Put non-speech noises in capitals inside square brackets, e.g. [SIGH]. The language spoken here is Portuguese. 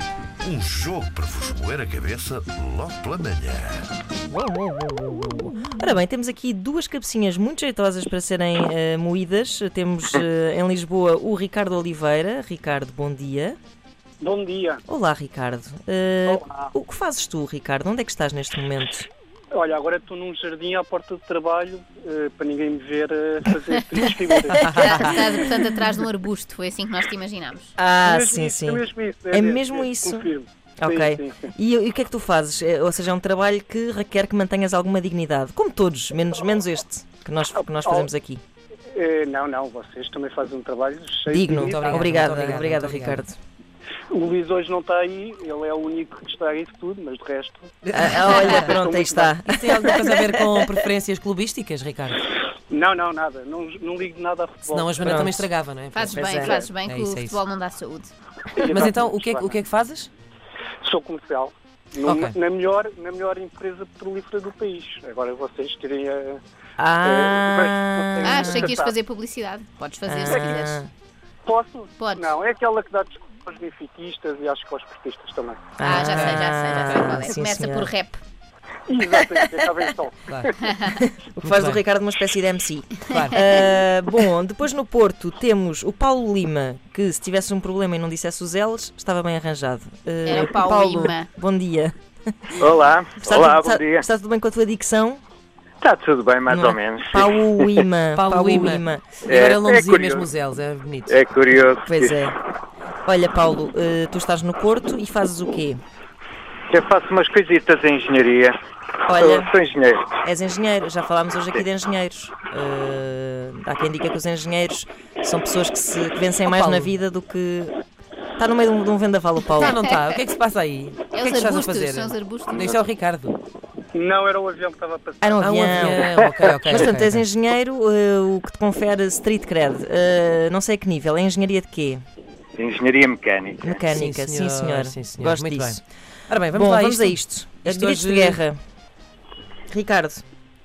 Um jogo para vos moer a cabeça logo pela manhã. Ora bem, temos aqui duas cabecinhas muito jeitosas para serem eh, moídas. Temos eh, em Lisboa o Ricardo Oliveira. Ricardo, bom dia. Bom dia. Olá, Ricardo. Eh, Olá. O que fazes tu, Ricardo? Onde é que estás neste momento? Olha, agora estou num jardim à porta de trabalho eh, para ninguém me ver eh, fazer três [LAUGHS] figuras. Ah, Estás, É, portanto, atrás de um arbusto, foi assim que nós te imaginámos. Ah, É mesmo sim, isso, sim. É mesmo isso. É mesmo isso. Confirmo. Sim, Ok. sim, sim. E, e o que é que tu fazes? Eh, Ou seja, é um trabalho que requer que mantenhas alguma dignidade. Como todos, menos, menos este que nós, que nós fazemos aqui. Eh, não, não, vocês também fazem um trabalho cheio Digno. de... Obrigada, obrigada, obrigado, Oh, muito obrigado, muito Ricardo. obrigado. O Luís hoje não está aí, ele é o único que estraga isso tudo, mas de resto... Ah, ah, olha, pronto, aí está. Tem alguma coisa a [LAUGHS] ver com preferências clubísticas, Ricardo? Não, não, nada. Não, não ligo nada a futebol. Senão a Joana Pronto. também estragava, não é? Fazes Pois bem, é. fazes bem É que isso, o é isso. futebol não dá saúde. Mas então, o que, é, que- o que é que fazes? Sou comercial. Numa- Ok. na, melhor, na melhor empresa petrolífera do país. Agora vocês terem a... Ah, Ah, Eh, Ah. achei que ias fazer publicidade. Podes fazer Ah, se Ah. quiseres. Posso? Podes. Não, é aquela que dá desculpa aos benfiquistas e acho que aos portistas também. Ah, já sei, já sei, já sei qual é. Sim, Começa senhora. por rap. é Exatamente, está bem só. O que faz do Muito bem. Ricardo uma espécie de MC. É Claro. Ah, bom, depois no Porto temos o Paulo Lima, que se tivesse um problema e não dissesse os L's, estava bem arranjado. Ah, Era o Paulo Lima. Bom dia. Olá, Está olá, tudo, bom está- dia. Está tudo bem com a tua dicção? Está tudo bem, mais Não é? ou menos. Paulo Lima. [LAUGHS] Paulo Lima. É, Agora ele não é dizia curioso. mesmo os L's, é bonito. É curioso. Pois que é. Olha, Paulo, ah, tu estás no Porto e fazes o quê? Eu faço umas coisitas em engenharia. é. Olha. Sou, sou engenheiro. És engenheiro, já falámos hoje aqui de engenheiros. Ah, há quem diga que os engenheiros são pessoas que, se, que vencem mais Paulo. na vida do que. Está no meio de um, de um vendaval, o Paulo. Está, não está? O que é que se passa aí? o que é É que os estás a arbustos, fazer? são os arbustos. Não, Isto é o Ricardo. Não era o avião que estava a passar. Ah, não, Ah, um avião. avião. Ok, ok. Mas portanto, ok. [LAUGHS] és engenheiro, eh, o que te confere street cred, eh, não sei a que nível, é engenharia de quê? Engenharia mecânica. Mecânica, sim, senhor. Sim, senhor. Gosto Muito disso. bem. Ora bem, vamos Bom, lá a vamos isto. a isto. Isto Direitos de hoje- guerra. Ricardo,